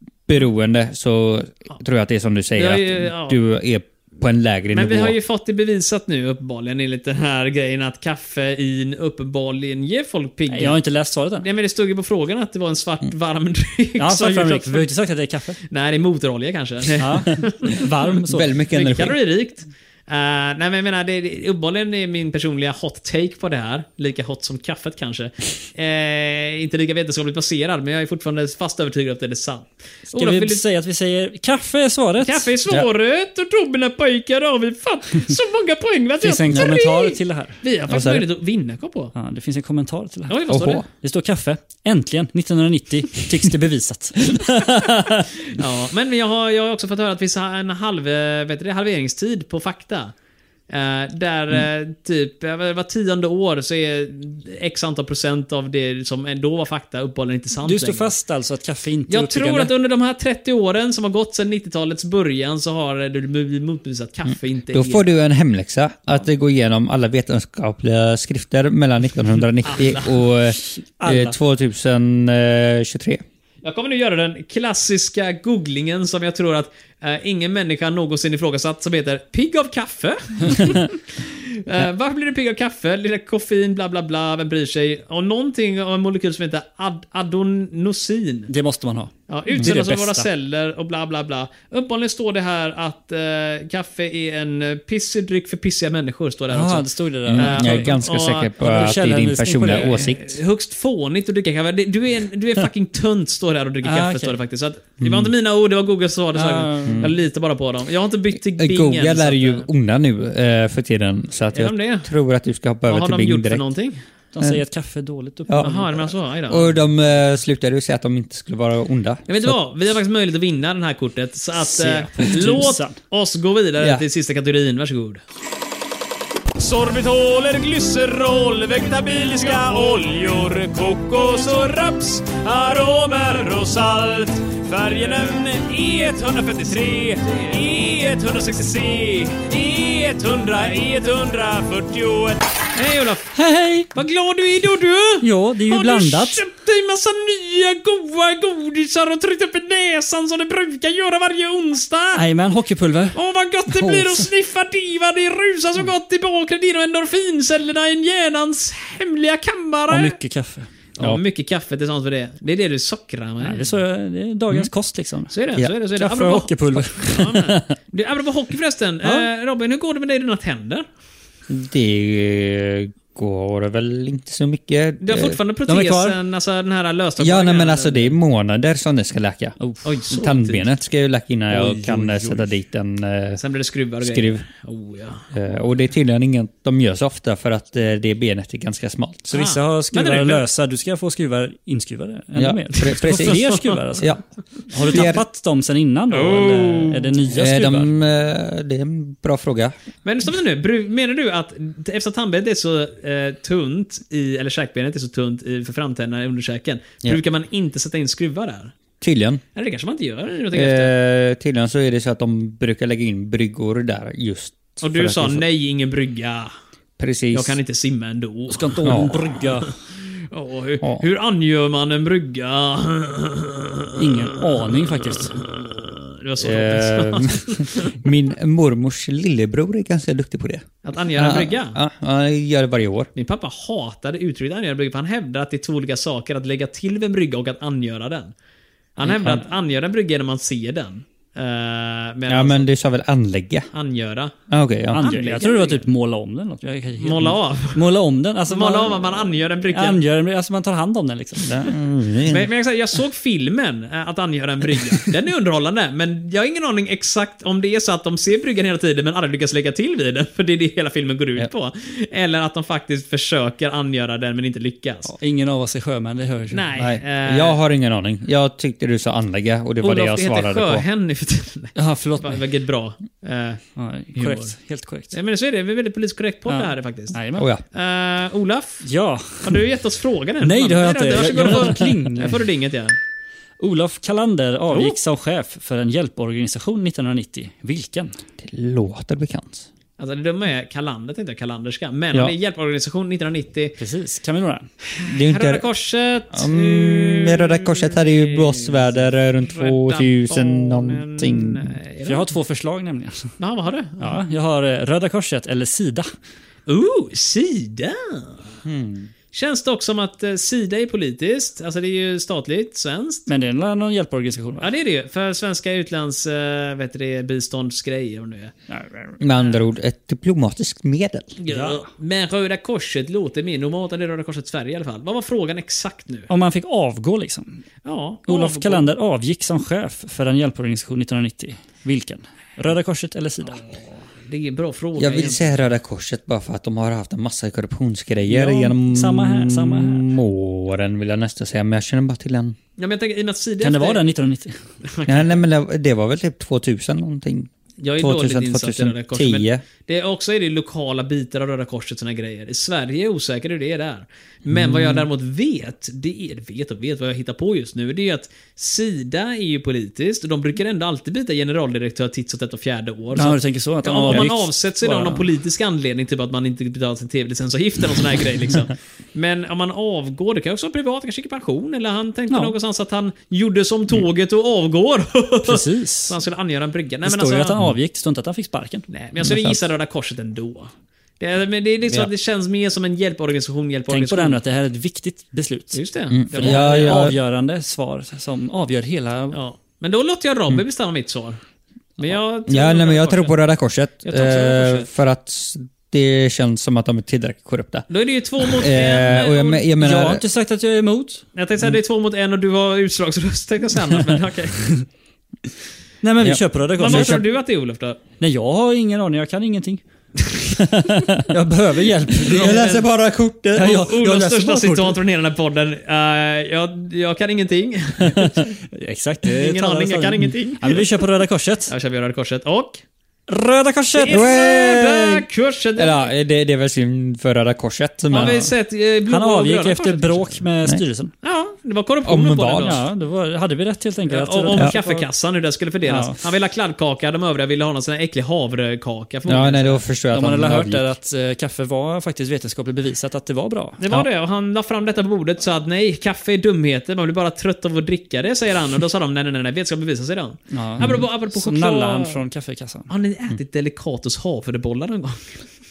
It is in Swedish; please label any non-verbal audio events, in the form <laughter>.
beroende så tror jag att det är som du säger, Jag att är ju- ja. du är på en lägre Men vi nivå. har ju fått det bevisat nu uppenbarligen enligt den här grejen att kaffein uppenbarligen ger folk pigga. Jag har inte läst svaret än. Nej men det stod ju på frågan att det var en Mm. svart varm dryck. Ja, som svart gjorde framdryck. att- Vi har ju inte sagt att det är kaffe. Nej, det är motorolja kanske. Ja. Varm så. Väldigt mycket Mycket energi. kaloririkt. Eh, nej men jag menar, det- det, uppenbarligen är min personliga hot take på det här. Lika hot som kaffet <laughs> kanske. Eh, inte lika vetenskapligt baserad, men jag är fortfarande fast övertygad om att det är sant. Ska Olof, vill vi du- säga att vi säger kaffe är svaret? Kaffe är svårrökt och Robin har pojkar och vi fan så många poäng. Vi har Det finns en tre. kommentar till det här. Vi har faktiskt sa du? möjlighet att vinna kom på. Ja, det finns en kommentar till det här. Oj, vad står Oho. det? Det står kaffe. Äntligen, 1990, tycks det <laughs> bevisat. Ja, men jag har, jag har också fått höra att det finns en halv, eh, vet du, det, halveringstid på fakta. Eh, där Mm. eh, typ eh, var tionde år så är x antal procent av det som då var fakta uppenbarligen inte sant Du står längre. fast alltså att kaffe inte är Jag tror uppiggande? att under de här 30 åren som har gått sedan 90-talets början så har eh, det blivit motbevisat att kaffe inte Mm. Då är... får du en hemläxa att gå igenom alla vetenskapliga <laughs> skrifter mellan 1990 och eh, Alla. 2023. Jag kommer nu göra den klassiska googlingen som jag tror att eh, ingen människa någonsin ifrågasatt som heter Pigg av <laughs> kaffe. Eh, varför blir du pigg av kaffe? Lilla koffein, bla bla bla, vem bryr sig? Och någonting av en molekyl som heter ad- adenosin. Det måste man ha. Ja, Mm, Det är utsöndras det av våra bästa. celler och bla bla bla. Uppenbarligen står det här att eh, kaffe är en eh, pissig dryck för pissiga människor, står det här Jaha, också. Ah, det stod det där. Mm, Ja, jag är och- ganska Eh, och- säker på och- och att det är din källhänvisning på personliga det. åsikt. Eh, Högst fånigt att dricka kaffe. Det- Du är, en, du är <laughs> fucking tönt står det här och dricker Ah, kaffe okej. står det faktiskt. Så att, det Mm. var inte mina ord, det var Google som sa det. Så Ah, Jag litar bara på dem. Jag har inte bytt till Bing än, Google så är att, ju eh, onda nu eh, för tiden, så att Är de det? jag tror att du ska hoppa Vad över har till de gjort Bing för direkt. någonting? De säger att kaffe är dåligt Ja. uppiggande. Jaha, men alltså, aj då. Och de eh, slutade ju säga att de inte skulle vara onda. Jag vet inte vad, vi har faktiskt möjlighet att vinna det här kortet. Så att, Se eh, på tusan. låt oss gå vidare Ja. till sista kategorin, varsågod. Sorbitoler, glycerol, vegetabiliska oljor, kokos och raps, aromer och salt. E Färgenämn E153, E E160C, E E100, E141. Hej Olof! Hej, hej! Vad glad du är då du! Ja, det är ju Har blandat. du köpt dig massa nya goa godisar och tryckt upp i näsan som du brukar göra varje onsdag? Jajamän, hockeypulver. Åh vad gott det blir att sniffa diva, det rusar så gott i bakre din och endorfincellerna i hjärnans hemliga kammare. Och mycket kaffe. ja, mycket kaffe tillsammans med det. Det är det du sockrar med. Ja, Det är, så, det är dagens kost liksom. Så är det, så är det, så är det. Kaffe och Apropå- hockeypulver. <laughs> Ja, men. Du, apropå hockey förresten. Eh, Robin, hur går det med dig och dina tänder? Det eh, går väl inte så mycket. Du har Eh, fortfarande de är kvar. protesen, alltså den här löstagen. Ja, nej, men alltså det är månader som det ska läka. Oj, så tidigt. Tandbenet ska ju läka innan Oj, jag kan oj, eh, oj. sätta dit en eh, Sen blir det skruvar och grejer. skruv. Oh, ja. Eh, Och det är tydligen inget de gör så ofta för att eh, det benet är ganska smalt. Så vissa har Men det skruvar är bra. lösa. Du ska få skruvar inskruvade. Ännu Ja, mer. pre- Du ska få precis. Fler skruvar alltså. Oh. Ja. Har du Fler- tappat dem sen innan då? Eller är det nya Eh, skruvar? De, eh, det är en bra fråga. Men stopp nu, Bru- menar du att eftersom tandbenet är så eh, tunt, i, eller käkbenet är så tunt i, för framtänderna i underkäken, Ja. brukar man inte sätta in skruvar där? Tydligen. Eller det kanske man inte gör nu jag tänker efter. Eh, tydligen så är det så att de brukar lägga in bryggor där just. Och för du att sa det är så- nej, ingen brygga. Precis. Jag kan inte simma ändå. Ska inte ha en brygga. Åh, hur, Ja. hur angör man en brygga? Ingen aning faktiskt. Det var så tråkigt. Eh, <laughs> Min mormors lillebror är ganska duktig på det. <laughs> Att angöra en brygga? Ja, ja, han gör det varje år. Min pappa hatade uttrycket angöra en brygga, för han hävdade att det är två olika saker, att lägga till vid en brygga och att angöra den. Han Mm. hävdar att angöra en brygga är när man ser den. Eh, men, Ja, men du sa väl anlägga? angöra? Ah, Okej, ja. Angö- jag tror det var typ måla om den. eller något. Jag- jag- Måla Mm. av? <laughs> Måla om den. Alltså Måla av att man angör en brygga. Angör den, alltså man tar hand om den liksom. Mm. Men, men jag, kan säga, jag såg filmen, eh, att angöra en brygga. Den är underhållande, men jag har ingen aning exakt om det är så att de ser bryggan hela tiden men aldrig lyckas lägga till vid den, för det är det hela filmen går ut på. Eller att de faktiskt försöker angöra den men inte lyckas. Ingen av oss är sjömän, det hörs ju. Nej. Nej, eh, jag har ingen aning. Jag tyckte du sa anlägga och det var det jag Olof, det heter svarade på. sjöhen nu för tiden. <laughs> Ja, förlåt Va- mig. Vilket bra. Eh, Ja, Humor. korrekt. Helt korrekt. men så är det, vi är väldigt politiskt korrekt podd Ja. det här är faktiskt. Jajamän. Oh, ja. Uh, Olaf, Ja, har du gett oss frågan än? Nej, det har jag inte. Varsågod, Jag- jag då har får- kling. Där får du dinget ja. Olof Kalander Oh. avgick som chef för en hjälporganisation 1990. Vilken? Det låter bekant. Alltså det dumma är Kalander, tänkte jag, Kalanderska. Men Ja. det är hjälporganisation 1990. Precis, kan vi några? Det är ju Röda inte... Korset. Mm, eh, Röda Korset hade ju blåsväder runt Rädda Barnen. 2000 någonting. Nej, är För jag det- har två förslag nämligen. Ja, vad har du? Ja, jag har eh, Röda Korset eller Sida. Ooh, Sida! Hmm. Känns dock som att eh, Sida är politiskt. Alltså det är ju statligt, svenskt. Men det är väl någon hjälporganisation? Ja, Va? det är det ju. För svenska utlands... Äh, vet du det? Biståndsgrejer och nu är. Med andra ord, ett diplomatiskt medel. Ja. Men Röda Korset låter mer normalt än det Röda Korset Sverige i alla fall. Vad var frågan exakt nu? Om man fick avgå liksom. Ja. Olof avgå. Kalander avgick som chef för en hjälporganisation 1990. Vilken? Röda Korset eller Sida? Det är en bra fråga. Jag vill egentligen. säga Röda Korset bara för att de har haft en massa korruptionsgrejer Ja, genom samma här, samma här. åren vill jag nästan säga, men jag känner bara till en. Ja, men jag tänker, i och med att Sida Kan det efter- vara den 1990? Nej, nej, men det- det var väl typ 2000 någonting. Jag är 2000, dåligt insatt i Röda Korset. Men 2010. det är också är det lokala bitar av Röda Korset såna grejer. I Sverige är jag osäker hur det är där. Men vad Mm. jag däremot vet, det är, vet och vet vad jag hittar på just nu, det är att Sida är ju politiskt och de brukar ändå alltid byta generaldirektör titt och tätt och fjärde år. Ja, Så du tänker så? Att Ja, de om man avgicks avsätts så är det av bara. någon politisk anledning, typ att man inte betalar sin tv-licensavgift eller någon sån här grej. Liksom. Men om man avgår, det kan ju också vara privat, kanske gick i pension, eller han tänkte Ja. någonstans att han gjorde som tåget och avgår. <laughs> Precis. så han skulle angöra en brygga. Nej, Det men står alltså, ju att han avgick, det står inte att han fick sparken. nej, men jag skulle gissa Röda Korset ändå. Det, är- men det är liksom Ja. att det känns mer som en hjälporganisation, Tänk på det här hjälporganisation. nu, att det här är ett viktigt beslut. Just det. det För var, det ja. här är Ja, ja. avgörande svar som avgör hela... Men då låter jag Robin bestämma mitt svar. Men jag tror Ja, nej, men Röda jag tror Korset. på Röda Korset. Jag tror också Röda eh, Korset. För att det känns som att de är tillräckligt korrupta. Då är det ju två mot en. Eh, och jag, och- men- jag jag har menar... inte sagt att jag är emot. Jag tänkte säga det är två mot en och du har utslagsröst tänkte jag säga annars, men <laughs> okej. Nej men vi Ja. köper Röda Men vad Korset. tror du att det är Olof då? Nej jag har ingen aning, jag kan ingenting. <laughs> jag behöver hjälp. <laughs> Jag läser bara kortet. Ja, ja. Jag Olofs läser största bara kortet. citat från hela den här podden. Eh, jag, jag kan <laughs> ingenting. Exakt. det Ingen talar aning, jag sanning. kan ingenting. Ja, men vi köper Röda Korset. Jag kör vi Röda Korset och... Röda Korset! Röda Korset! Eller ja, det, det är väl synd för Röda Korset. Men, Har vi sett eh, blå Han och avgick röda efter korset? bråk med styrelsen. Ja, det var korruptionen Om på den vad? då. Ja, då var, hade vi rätt helt enkelt. att Om, Röda om Korset var- kaffekassan, hur den skulle fördelas. Ja. Han ville ha kladdkaka, de övriga ville ha någon sån här äcklig havrekaka. ja, förmodligen. nej, då förstår jag Ja, att man han hade hört avgick. där att eh, kaffe var faktiskt vetenskapligt bevisat att det var bra. Det var det och han la fram detta på bordet och sa att nej, kaffe är dumheter, man blir bara trött av att dricka det, säger han. Och då sa de nej, nej, nej, nej vetskap bevisar sig då. Ja. Apropå, apropå Så choklad. nallade han från kaffekassan. Har ni ätit Delicatos havrebollar någon gång?